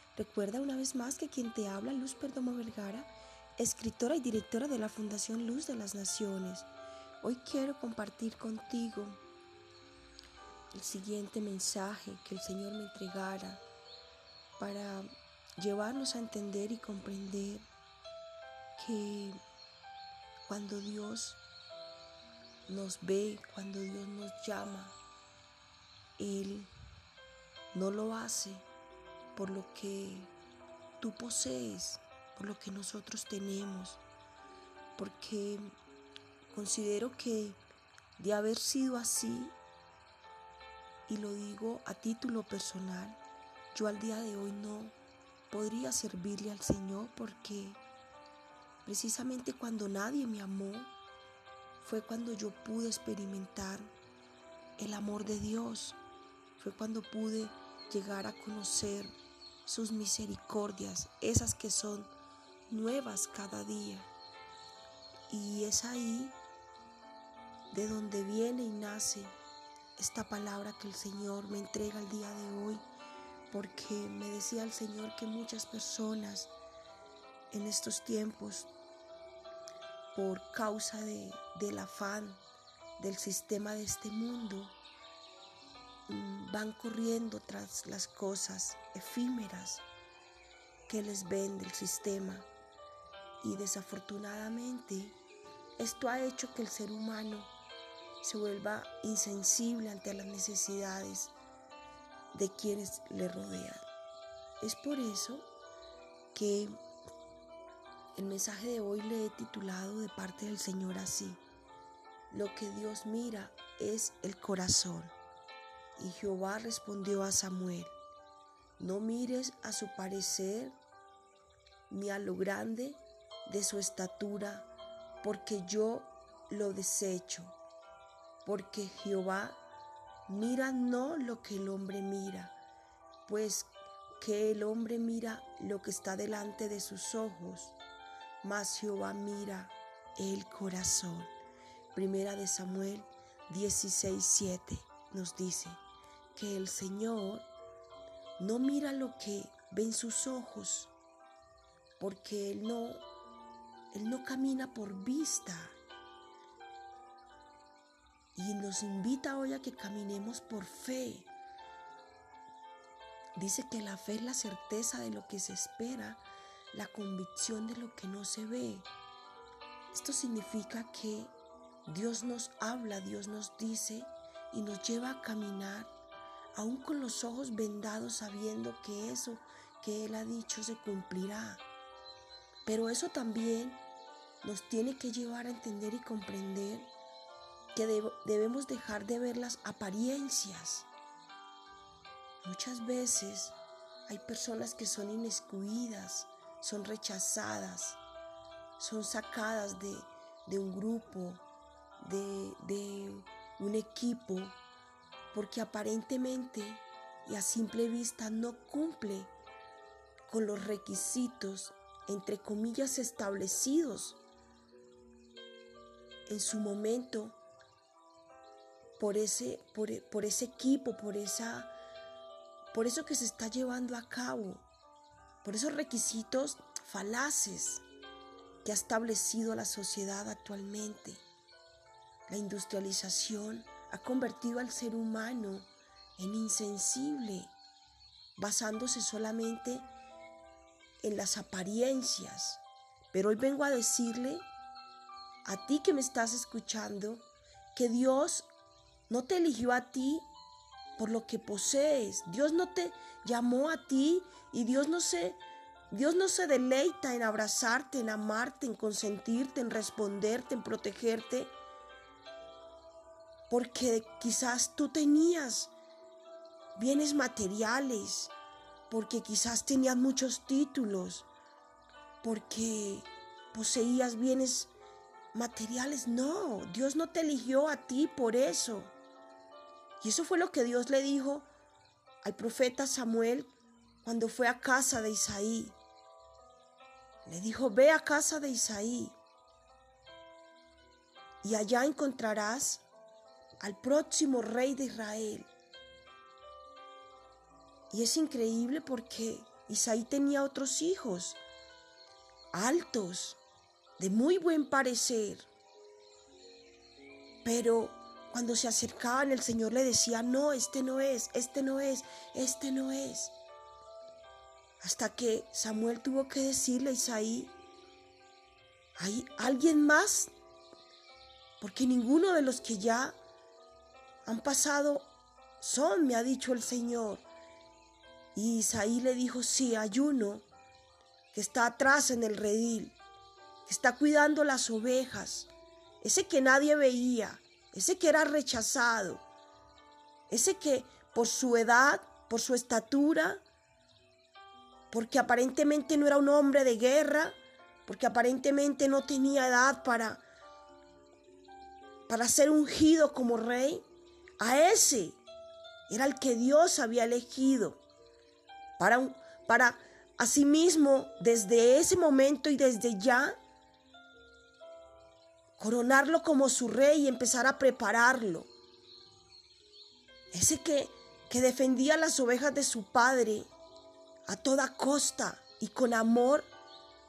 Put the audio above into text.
Recuerda una vez más que quien te habla, Luz Perdomo Vergara, escritora y directora de la Fundación Luz de las Naciones. Hoy quiero compartir contigo el siguiente mensaje que el Señor me entregara para llevarnos a entender y comprender que cuando Dios nos ve, cuando Dios nos llama, Él no lo hace por lo que tú posees, por lo que nosotros tenemos, porque considero que de haber sido así, y lo digo a título personal, yo al día de hoy no podría servirle al Señor porque precisamente cuando nadie me amó, fue cuando yo pude experimentar el amor de Dios. Fue cuando pude llegar a conocer sus misericordias, esas que son nuevas cada día. Y es ahí de donde viene y nace esta palabra que el Señor me entrega el día de hoy, porque me decía el Señor que muchas personas en estos tiempos por causa de, del afán del sistema de este mundo, mm, van corriendo tras las cosas efímeras que les vende el sistema. Y desafortunadamente esto ha hecho que el ser humano se vuelva insensible ante las necesidades de quienes le rodean. Es por eso que el mensaje de hoy le he titulado de parte del Señor así. Lo que Dios mira es el corazón. Y Jehová respondió a Samuel, no mires a su parecer ni a lo grande de su estatura, porque yo lo desecho. Porque Jehová mira no lo que el hombre mira, pues que el hombre mira lo que está delante de sus ojos mas Jehová mira el corazón. Primera de Samuel 16:7 nos dice que el Señor no mira lo que ven sus ojos, porque Él no, Él no camina por vista. Y nos invita hoy a que caminemos por fe. Dice que la fe es la certeza de lo que se espera la convicción de lo que no se ve. Esto significa que Dios nos habla, Dios nos dice y nos lleva a caminar, aún con los ojos vendados, sabiendo que eso que Él ha dicho se cumplirá. Pero eso también nos tiene que llevar a entender y comprender que debemos dejar de ver las apariencias. Muchas veces hay personas que son inexcluidas, son rechazadas, son sacadas de, un grupo, de, de un equipo, porque aparentemente y a simple vista no cumple con los requisitos, entre comillas, establecidos en su momento por ese, por, por ese equipo, por, esa, por eso que se está llevando a cabo por esos requisitos falaces que ha establecido la sociedad actualmente. La industrialización ha convertido al ser humano en insensible, basándose solamente en las apariencias. Pero hoy vengo a decirle a ti que me estás escuchando que Dios no te eligió a ti por lo que posees. Dios no te llamó a ti y Dios no se Dios no se deleita en abrazarte, en amarte, en consentirte, en responderte, en protegerte. Porque quizás tú tenías bienes materiales, porque quizás tenías muchos títulos, porque poseías bienes materiales. No, Dios no te eligió a ti por eso. Y eso fue lo que Dios le dijo al profeta Samuel cuando fue a casa de Isaí. Le dijo, ve a casa de Isaí. y allá encontrarás al próximo rey de Israel. Y es increíble porque Isaí tenía otros hijos, altos, de muy buen parecer. Pero cuando se acercaban el Señor le decía, no, este no es, este no es, este no es. Hasta que Samuel tuvo que decirle a Isaí, ¿hay alguien más? Porque ninguno de los que ya han pasado son, me ha dicho el Señor. Y Isaí le dijo, sí, hay uno que está atrás en el redil, que está cuidando las ovejas, ese que nadie veía, ese que era rechazado, ese que por su edad, por su estatura, porque aparentemente no era un hombre de guerra, porque aparentemente no tenía edad para, para ser ungido como rey, a ese era el que Dios había elegido para, para asimismo desde ese momento y desde ya coronarlo como su rey y empezar a prepararlo. Ese que, que defendía las ovejas de su padre a toda costa y con amor